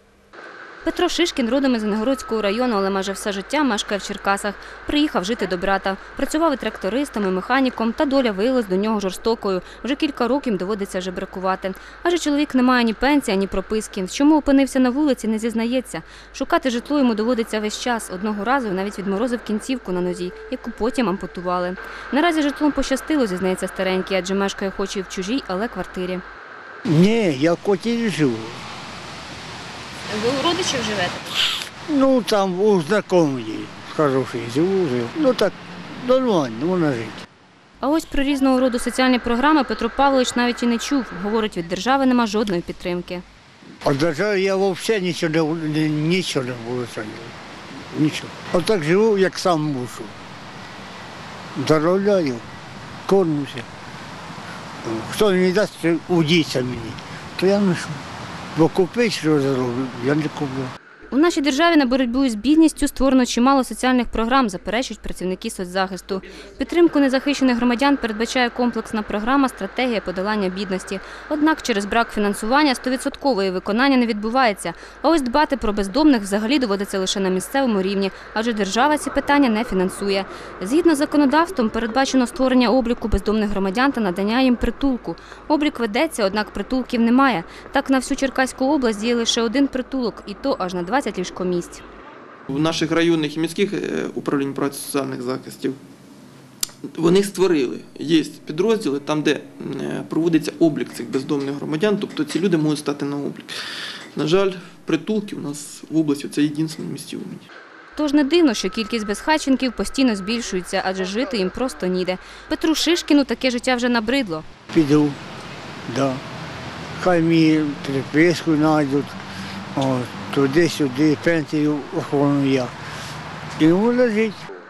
Петро Шишкін родом із Виногородського району, але майже все життя мешкає в Черкасах. Приїхав жити до брата. Працював і трактористом, і механіком, та доля виявилась до нього жорстокою. Вже кілька років доводиться жебракувати. Адже чоловік не має ні пенсії, ні прописки. Чому опинився на вулиці, не зізнається. Шукати житло йому доводиться весь час. Одного разу навіть відморозив кінцівку на нозі, яку потім ампутували. Наразі житлом пощастило, зізнається старенький, адже мешкає хоч і в чужій, але квартирі. Ні, я в коті живу. Ви у родичів живете? Ну там у знакомої хороший живу, живу. Ну так нормально, можна жити. А ось про різного роду соціальні програми Петро Павлович навіть і не чув. Говорить, від держави нема жодної підтримки. А держави я взагалі нічого не, не- нічого не буду Нічого. Отак живу, як сам мушу. Заробляю, кормлюся. Хто мені дасть, це удіться мені, то я ношу. Бо купити, що зароблю, я не куплю. У нашій державі на боротьбу з бідністю створено чимало соціальних програм, заперечують працівники соцзахисту. Підтримку незахищених громадян передбачає комплексна програма «Стратегія подолання бідності». Однак через брак фінансування 100% виконання не відбувається. А ось дбати про бездомних взагалі доводиться лише на місцевому рівні, адже держава ці питання не фінансує. Згідно з законодавством передбачено створення обліку бездомних громадян та надання їм притулку. Облік ведеться, однак притулків немає. Так на всю Черкаську область діє лише один притулок, і то аж на 20 ліжкомісць. в наших районних і міських е, управлінь праці соціальних захистів. Вони створили, є підрозділи там, де е, проводиться облік цих бездомних громадян, тобто ці люди можуть стати на облік. На жаль, притулки у нас в області це єдине місті в Умані. Тож не дивно, що кількість безхатченків постійно збільшується, адже жити їм просто ніде. Петру Шишкіну таке життя вже набридло. Піду, да. Хай мені переписку знайдуть, туди-сюди, пенсію охорону я. І лежить.